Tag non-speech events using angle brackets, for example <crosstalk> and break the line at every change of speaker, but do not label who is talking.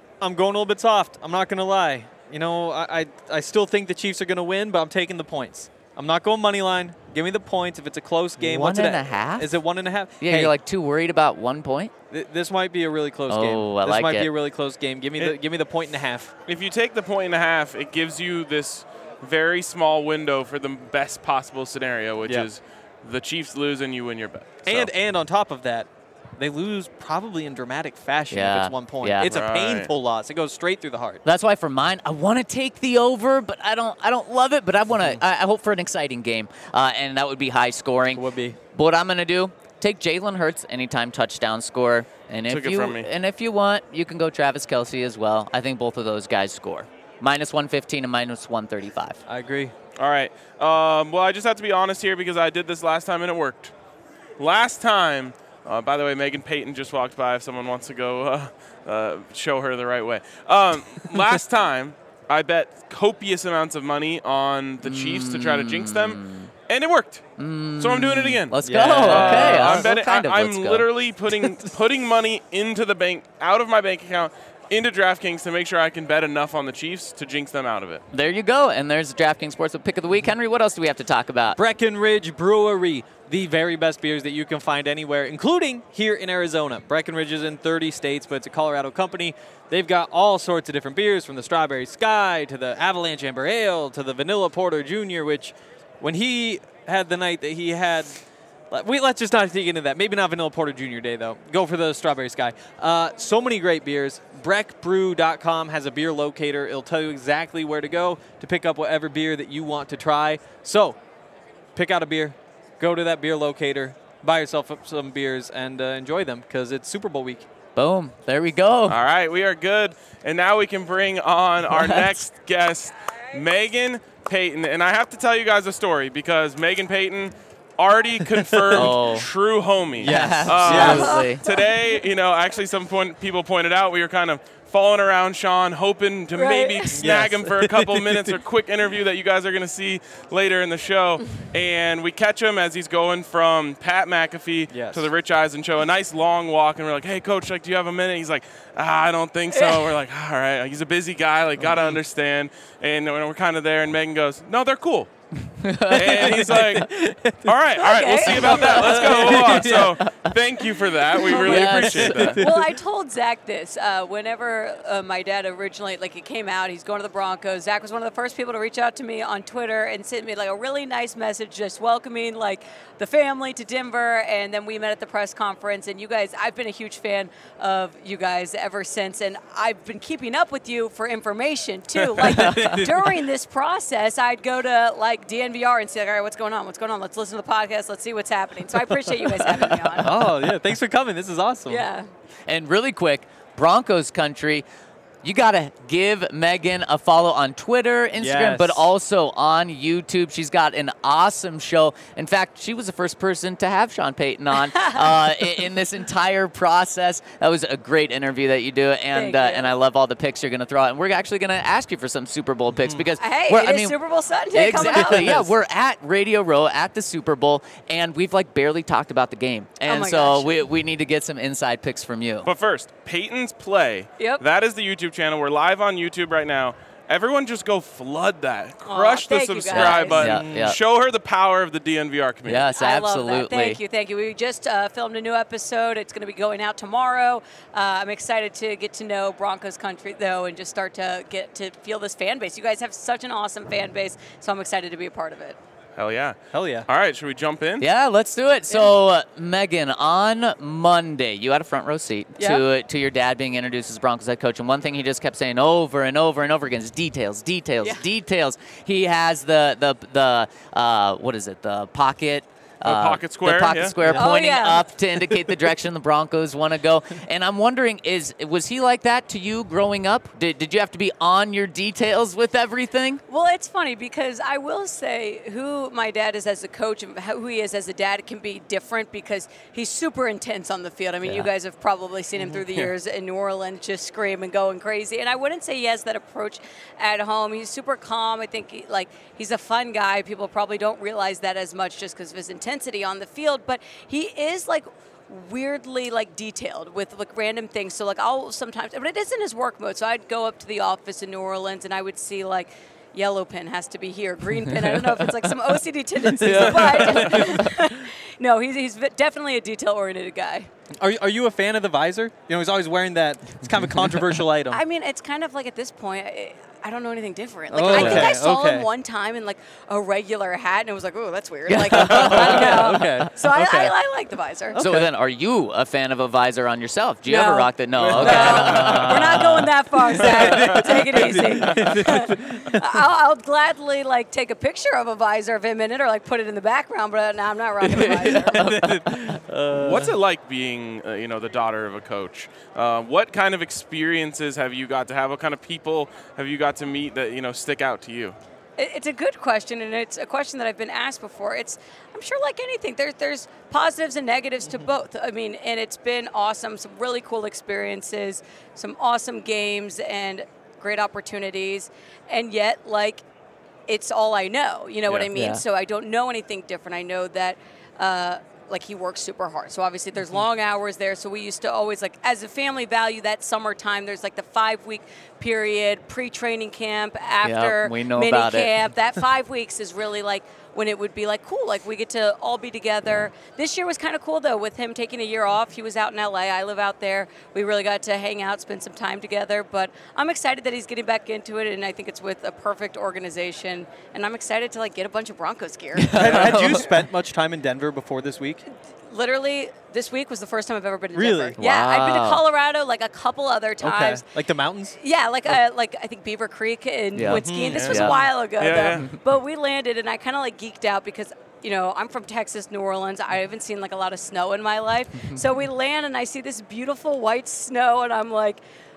I'm going a little bit soft. I'm not gonna lie. You know, I I, I still think the Chiefs are gonna win, but I'm taking the points. I'm not going money line. Give me the points if it's a close game.
One
what's it
and
at?
a half?
Is it one and a half?
Yeah,
Hey,
you're like too worried about one point.
th- this might be a really close game.
Oh, I
this
like
might
it.
be a really close game. Give me the
It-
give me the point and a half.
If you take the point and a half, it gives you this very small window for the best possible scenario, which
Yeah.
is the Chiefs lose and you win your bet. So-
And and on top of that, they lose probably in dramatic fashion if
Yeah,
it's one point.
yeah.
It's a
Right.
painful loss. It goes straight through the heart.
That's why for mine, I want to take the over, but I don't. I don't love it, but I want
Mm-hmm.
to. I, I hope for an exciting game, uh, and that would be high scoring.
Would be.
But what I'm gonna do? Take Jalen Hurts anytime touchdown score, and if
Took it
you
from me.
and if you want, you can go Travis Kelsey as well. I think both of those guys score minus 115 and minus 135.
I agree.
All right. Um, well, I just have to be honest here because I did this last time and it worked. Last time, uh, by the way, Megan Payton just walked by. If someone wants to go uh, uh, show her the right way.
<laughs>
Um, last time, I bet copious amounts of money on the Chiefs to try to jinx them, and it worked. So I'm doing it again.
Mm. Let's
Yeah.
go. Okay,
Uh,
uh,
I'm, betting,
kind of
I, am
let's go. <laughs>
literally putting putting money into the bank, out of my bank account, into DraftKings to make sure I can bet enough on the Chiefs to jinx them out of it.
There you go. And there's DraftKings Sportsbook pick of the week. Henry, what else do we have to talk about?
Breckenridge Brewery, the very best beers that you can find anywhere, including here in Arizona. Breckenridge is in 30 states, but it's a Colorado company. They've got all sorts of different beers from the Strawberry Sky to the Avalanche Amber Ale to the Vanilla Porter Jr., which when he had the night that he had. let- We, let's just not dig into that. Maybe not Vanilla Porter Jr. Day, though. Go for the Strawberry Sky. Uh, so many great beers. BreckBrew.com has a beer locator. It'll tell you exactly where to go to pick up whatever beer that you want to try. So, pick out a beer, go to that beer locator, buy yourself up some beers, and uh, enjoy them because it's Super Bowl week.
Boom. There we go.
All right, we are good. And now we can bring on our next guest, Megan Payton. And I have to tell you guys a story because Megan Payton
<laughs>
already confirmed
Oh.
true homie. Um,
Yes.
Absolutely.
Today, you know, actually, some point, people pointed out we were kind of falling around Sean, hoping to maybe snag him for
<laughs>
a couple minutes or quick interview that you guys are going to see later in the show. And we catch him as he's going from Pat McAfee
Yes.
to the Rich Eisen show, a nice long walk. And we're like, hey, coach, like, do you have a minute? He's like, ah, I don't think so. we're like, all right, like, he's a busy guy, like, got to understand. And we're we're kind of there, and Megan goes, no, they're cool. and he's like, all right, all right, we'll see about that. Let's go. Hold on. So thank you for that. Uh, We really
Yes.
appreciate that.
well, I told Zach this uh, whenever uh, my dad originally, like, it came out, he's going to the Broncos. Zach was one of the first people to reach out to me on Twitter and sent me like a really nice message, just welcoming like the family to Denver. And then we met at the press conference. And you guys, I've been a huge fan of you guys ever since, and I've been keeping up with you for information too.
<laughs>
Like during this process, I'd go to like DNVR and say, all right, what's going on? What's going on? Let's listen to the podcast. Let's see what's happening. So I appreciate you guys having me on.
<laughs> Oh yeah, thanks for coming. This is awesome.
Yeah.
And really quick, Broncos country, you got to give Megan a follow on Twitter, Instagram,
Yes.
but also on YouTube. She's got an awesome show. In fact, she was the first person to have Sean Payton
<laughs>
on uh, i- in, this entire process. That was a great interview that you do, and
Thank you.
Uh, and I love all the picks you're going to throw out. And we're actually going to ask you for some Super Bowl picks because
Mm-hmm. Uh, Hey,
we're-
it is
I mean,
Super Bowl Sunday
exactly.
coming up. <laughs>
Yeah, we're at Radio Row at the Super Bowl, and we've like barely talked about the game, and
Oh my
so
gosh.
we we need to get some inside picks from you.
But first, Peyton's Play.
Yep.
That is the YouTube channel. We're live on YouTube right now. Everyone just go flood that. Crush the
thank you,
subscribe
guys. Yeah,
button.
yeah.
Show her the power of the DNVR community.
Yes,
I
absolutely.
Love that. Thank you, thank you. We just uh, filmed a new episode. It's going to be going out tomorrow. Uh, I'm excited to get to know Broncos country though, and just start to get to feel this fan base. You guys have such an awesome fan base, so I'm excited to be a part of it.
Hell yeah.
Hell yeah.
All right, should we jump
<laughs>
in? <laughs>
Yeah, let's do it. So, uh, Megan, on Monday, you had a front row seat
Yeah.
to to your dad being introduced as Broncos head coach, and one thing he just kept saying over and over and over again is details, details,
Yeah.
details. He has the the the uh, what is it? The pocket. uh,
pocket square,
the pocket
yeah.
square
Yeah. Oh,
pointing
yeah.
up to indicate the direction the Broncos want to go. And I'm wondering, is was he like that to you growing up? Did, did you have to be on your details with everything?
Well, it's funny because I will say who my dad is as a coach and how- who he is as a dad can be different because he's super intense on the field. I mean, you
Yeah.
guys have probably seen him through the years in New Orleans just screaming, going crazy. And I wouldn't say he has that approach at home. He's super calm. I think he, like he's a fun guy. People probably don't realize that as much just because of his intensity on the field, but he is like weirdly like detailed with like random things. So like I'll sometimes, but it isn't his work mode. So I'd go up to the office in New Orleans and I would see like yellow pin has to be here, green pin. I don't know if it's like some OCD tendencies, but <laughs> no, he's he's definitely a detail oriented guy.
Are you, are you a fan of the visor? You know, he's always wearing that. It's kind of
<laughs>
a controversial item.
I mean, it's kind of like at this point. I, I don't know anything different. Like
Oh,
I think
okay,
I saw
okay.
him one time in like a regular hat, and it was like, oh, that's weird.
<laughs>
Like I don't know.
Okay,
So I,
okay.
I, I like the visor.
So then, are you a fan of a visor on yourself? Do you ever
No.
rock that? No.
No,
Okay.
<laughs> we're not going that
<laughs>
far, Zach. take it easy. I'll, I'll gladly like take a picture of a visor of him in it, or like put it in the background. But no, I'm not
<laughs>
rocking a visor.
What's it like being, uh, you know, the daughter of a coach? Uh, what kind of experiences have you got to have? What kind of people have you got to meet that you know stick out to you?
It- It's a good question, and it's a question that I've been asked before. It's, I'm sure, like anything, there's there's positives and negatives to both. I mean, and it's been awesome. Some really cool experiences, some awesome games, and great opportunities. And yet, like, it's all I know. You know what
Yeah.
I mean?
Yeah.
So I don't know anything different. I know that. Uh, like he works super hard. So obviously
Mm-hmm.
there's long hours there. So we used to always like as a family value that summertime there's like the 5 week period pre-training camp after
we know
mini
about it.
camp up.
<laughs>
That five weeks is really like when it would be like cool, like we get to all be together. This year was kind of cool though, with him taking a year off. He was out in LA. I live out there. We really got to hang out, spend some time together. But I'm excited that he's getting back into it, and I think it's with a perfect organization. And I'm excited to like get a bunch of Broncos
<laughs>
gear.
<laughs> had, had you spent much time in Denver before this week?
Literally, this week was the first time I've ever been to
Really?
Denver. Yeah, I've been to
Wow.
Colorado like a couple other times.
Like the mountains?
Yeah, like uh, like I think Beaver Creek and
Oh. Yeah.
went skiing. This
Mhm,
was
yeah.
a while ago
Yeah,
though.
yeah.
But we landed and I kind of like geeked out because you know I'm from Texas, New Orleans. I haven't seen like a lot of snow in my
<laughs>
life. so we land and I see this beautiful white snow and I'm like.